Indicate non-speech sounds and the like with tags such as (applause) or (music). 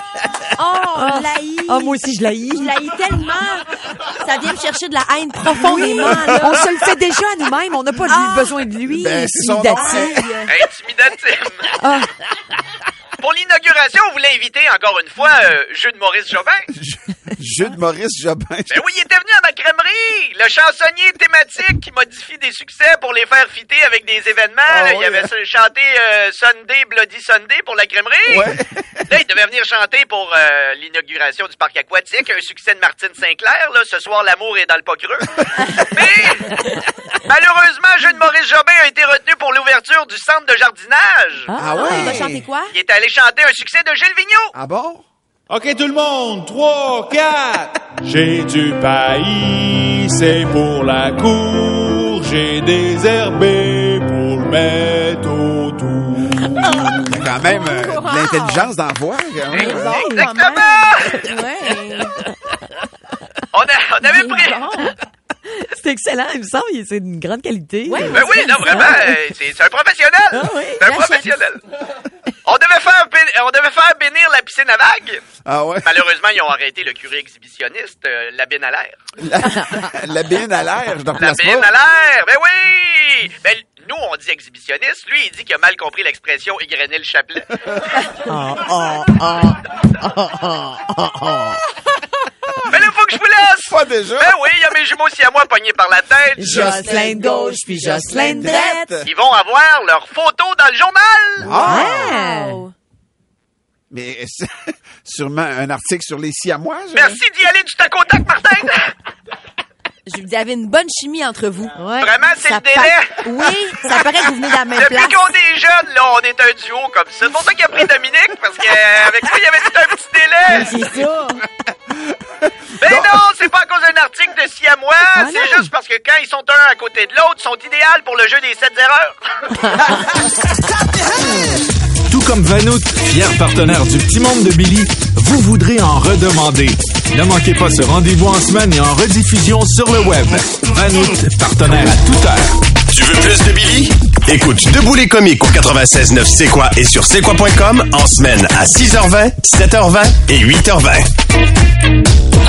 je la hais. Ah, moi aussi, je la hais. Je la hais tellement. Ça vient me chercher de la haine profondément, là. On se le fait déjà à nous-mêmes. On n'a pas Ah. besoin de lui. Ben, c'est son Intimidatif. Intimidatim. (laughs) Pour l'inauguration, on voulait inviter encore une fois euh, Jeu de Maurice Jobin. Jeu de Maurice Jobin. Ben oui, il était venu à ma crèmerie, le chansonnier thématique qui modifie des succès pour les faire fitter avec des événements. Ah là. ouais. Il avait euh, chanté euh, Sunday, Bloody Sunday pour la crèmerie. Ouais. Là, il devait venir chanter pour euh, l'inauguration du parc aquatique, un succès de Martine Sinclair. Là, ce soir, l'amour est dans le pas creux. (laughs) Mais malheureusement, jeu de Maurice Jobin a été retenu pour l'ouverture du centre de jardinage. Ah Il va chanter ouais? quoi? Il est allé chanter un succès de Gilles Vigneault. Ah bon? OK, tout le monde, 3, 4. J'ai du paillis, c'est pour la cour. J'ai des herbés pour le mettre autour. Il y a quand même euh, de l'intelligence dans la voix. quand même. Ah. Exactement! Ouais. On, a- on avait Ah. pris... C'est excellent, il me semble. il- C'est d'une grande qualité. Ouais. Ben oui, non, vraiment, euh, c'est c'est un professionnel. oui, c'est un j'achète. professionnel. On devait, faire, bén- on devait faire bénir la piscine à vagues. Ah ouais? Malheureusement, ils ont arrêté le curé exhibitionniste, euh, la bine à l'air. La, (laughs) la bine à l'air, je n'en La place bine à pas. l'air, ben oui! Ben, nous, on dit exhibitionniste. Lui, il dit qu'il a mal compris l'expression égrener le chapelet. Mais là, faut que je vous laisse! Pas déjà? Ben oui, il y a mes jumeaux aussi à moi pognés par la tête. Jocelyn gauche, puis Jocelyn droite. Ils vont avoir leur photo dans le journal! Ah! Wow. Mais c'est (laughs) sûrement un article sur les siamois. je- Merci d'y aller du tac au tac, Martin! Je vous avais une bonne chimie entre vous. Vraiment, c'est Ça le délai. pa- Oui, ça paraît que vous venez de la même Depuis place. qu'on est jeune, là, on est un duo comme ça. C'est pour ça qu'il a pris Dominique, parce que euh, avec moi, il y avait tout un petit délai. C'est ça. Mais non, c'est pas à cause d'un article de si à moi. c'est non. juste parce que quand ils sont un à côté de l'autre, ils sont idéales pour le jeu des sept erreurs. Tout comme Vanout, fier partenaire du petit monde de Billy, vous voudrez en redemander. Ne manquez pas ce rendez-vous en semaine et en rediffusion sur le web. Vanout, partenaire à toute heure. Tu veux plus de Billy? Écoute Debout les comiques au 96.9 C'est quoi et sur c'est quoi.com en semaine à 6h20, 7h20 et 8h20.